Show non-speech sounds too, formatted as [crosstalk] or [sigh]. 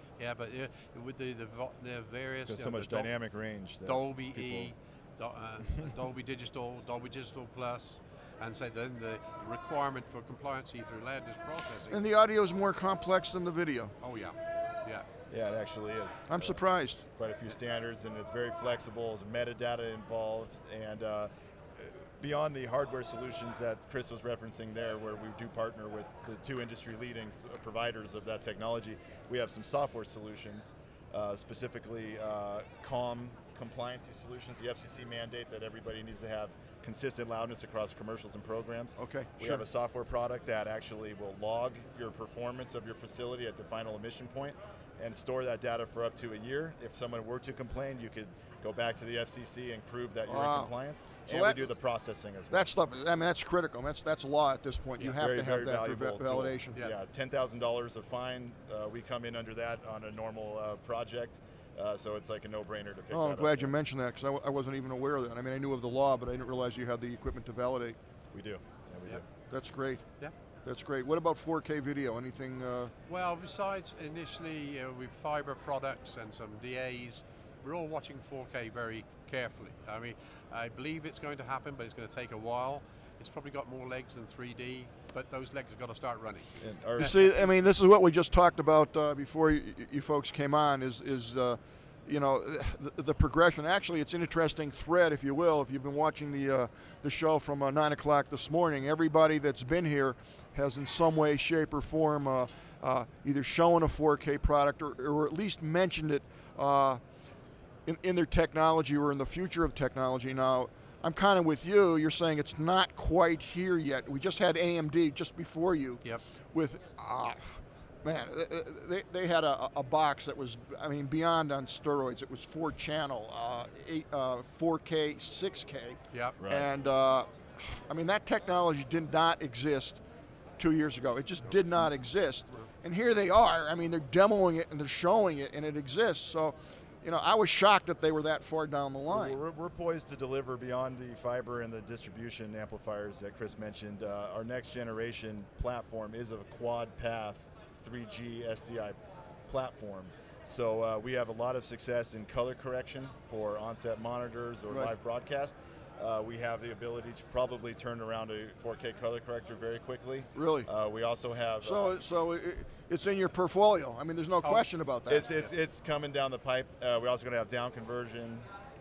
Yeah, but uh, with the the, vo- the various It's got so know, much the Dol- dynamic range. that Dolby E, Do- uh, [laughs] Dolby Digital, Dolby Digital Plus, and so then the requirement for compliancy through loudness processing. And the audio is more complex than the video. oh yeah, yeah. Yeah, it actually is. I'm Uh, surprised. quite a few standards, and it's very flexible. There's metadata involved, and uh, beyond the hardware solutions that Chris was referencing there, where we do partner with the two industry leading providers of that technology, we have some software solutions, uh, specifically uh, CALM compliancy solutions, the FCC mandate that everybody needs to have consistent loudness across commercials and programs. Okay, We sure. have a software product that actually will log your performance of your facility at the final emission point and store that data for up to a year. If someone were to complain, you could go back to the FCC and prove that you're Wow. in compliance. So and that- we do the processing as well. That stuff, I mean, that's critical. That's that's law at this point. You have very, to have that for valuable tool. validation. Yeah. Yeah, ten thousand dollars of fine. Uh, we come in under that on a normal uh, project, uh, so it's like a no-brainer to pick Oh, that I'm glad up. you mentioned that because I, w- I wasn't even aware of that. I mean, I knew of the law, but I didn't realize you had the equipment to validate. We do. Yeah, we Yeah. do. That's great. Yeah. That's great. What about 4K video? Anything? Uh, Well, besides initially uh, with fiber products and some DAs, we're all watching 4K very carefully. I mean, I believe it's going to happen, but it's going to take a while. It's probably got more legs than 3D, but those legs have got to start running. And our, you see, I mean, this is what we just talked about uh, before you, you folks came on. Is is uh, you know the, the progression? Actually, it's an interesting thread, if you will. If you've been watching the uh, the show from uh, nine o'clock this morning, everybody that's been here has, in some way, shape, or form, uh, uh, either shown a 4K product or, or at least mentioned it. Uh, in, in their technology or in the future of technology. Now, I'm kind of with you. You're saying it's not quite here yet. We just had AMD just before you Yep. with, uh, man, they, they had a, a box that was, I mean, beyond on steroids. It was four channel, uh, eight, uh, 4K, 6K. Yep. Right. And uh, I mean, that technology did not exist two years ago. It just did not exist. And here they are. I mean, they're demoing it and they're showing it, and it exists. So, you know, I was shocked that they were that far down the line. We're, we're poised to deliver beyond the fiber and the distribution amplifiers that Chris mentioned. Uh, our next generation platform is a quad path 3G SDI platform. So uh, we have a lot of success in color correction for onset monitors or Right. live broadcast. Uh, we have the ability to probably turn around a 4K color corrector very quickly. Really. Uh, we also have. So, uh, so it, it's in your portfolio. I mean, there's no question about that. it's it's it's coming down the pipe. Uh, we're also going to have down conversion.